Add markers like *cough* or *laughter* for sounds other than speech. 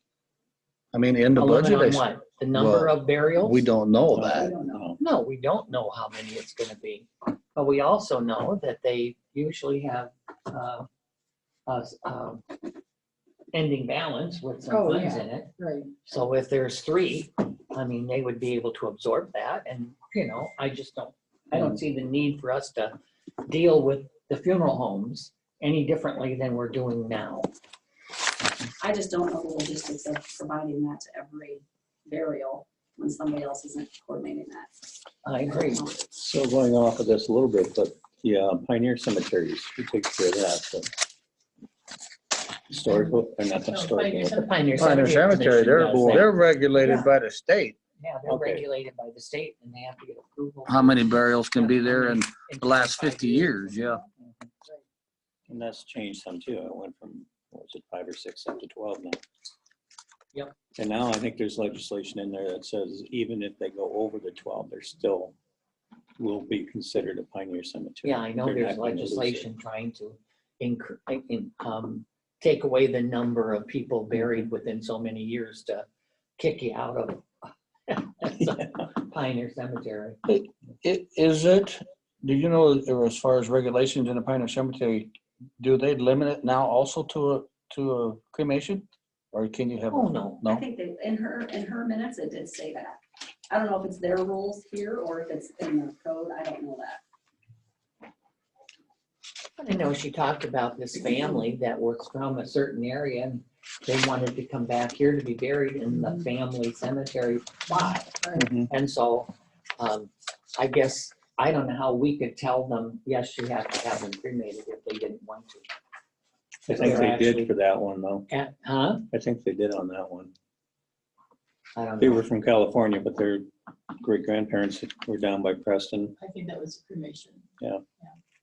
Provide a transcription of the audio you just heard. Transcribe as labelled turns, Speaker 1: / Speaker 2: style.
Speaker 1: I mean, in the
Speaker 2: A limit
Speaker 1: budget,
Speaker 2: on
Speaker 1: I-
Speaker 2: what? The number
Speaker 1: Well,
Speaker 2: of burials?
Speaker 1: we don't know
Speaker 3: I
Speaker 1: that.
Speaker 3: don't know.
Speaker 4: oh,
Speaker 2: No, we don't know how many it's gonna be, but we also know that they usually have, uh, a, uh, ending balance with some
Speaker 3: Oh,
Speaker 2: funds
Speaker 3: yeah.
Speaker 2: in it.
Speaker 3: Right.
Speaker 2: So if there's three, I mean, they would be able to absorb that and, you know, I just don't, I don't see the need for us to deal with the funeral homes any differently than we're doing now.
Speaker 3: I just don't know the logistics of providing that to every burial when somebody else isn't coordinating that.
Speaker 2: I agree.
Speaker 4: so going off of this a little bit, but yeah, Pioneer Cemeteries, who takes care of that? but- Historical, or not the historical,
Speaker 2: The Oh, Pioneer
Speaker 1: Pioneer Cemetery,
Speaker 2: Commission
Speaker 1: they're,
Speaker 2: does that.
Speaker 1: they're regulated by the state.
Speaker 2: Yeah, they're
Speaker 4: Okay.
Speaker 2: regulated by the state and they have to get approval.
Speaker 1: How many burials can be there in
Speaker 2: in Mm-hmm.
Speaker 1: the last
Speaker 2: 25
Speaker 1: 50 years, yeah.
Speaker 4: and that's changed some too. It went from, what was it, five or six up to 12 now.
Speaker 2: Yep.
Speaker 4: And now I think there's legislation in there that says even if they go over the 12, they're still, will be considered a Pioneer Cemetery.
Speaker 2: Yeah, I know
Speaker 4: They're
Speaker 2: there's
Speaker 4: not gonna lose it.
Speaker 2: legislation trying to incre- in- um, take away the number of people buried within so many years to kick you out *laughs* of Pioneer Cemetery.
Speaker 1: I- Is it, do you know, or as far as regulations in the Pioneer Cemetery, do they limit it now also to a, to a cremation? Or can you have,
Speaker 2: Oh, no.
Speaker 3: I
Speaker 1: no?
Speaker 3: think they, in her, in her minutes, it did say that. I don't know if it's their rules here or if it's in the code. I don't know that.
Speaker 2: I know she talked about this family that was from a certain area and they wanted to come back here to be buried in the family cemetery plot.
Speaker 4: Mhm.
Speaker 2: And so, um, I guess, I don't know how we could tell them, yes, you have to have them cremated if they didn't want to.
Speaker 4: I think
Speaker 2: They're
Speaker 4: they
Speaker 2: actually-
Speaker 4: did for that one though.
Speaker 2: At- Huh?
Speaker 4: I think they did on that one.
Speaker 2: I don't
Speaker 4: They
Speaker 2: know.
Speaker 4: were from California, but their great grandparents were down by Preston,
Speaker 5: I think that was cremation.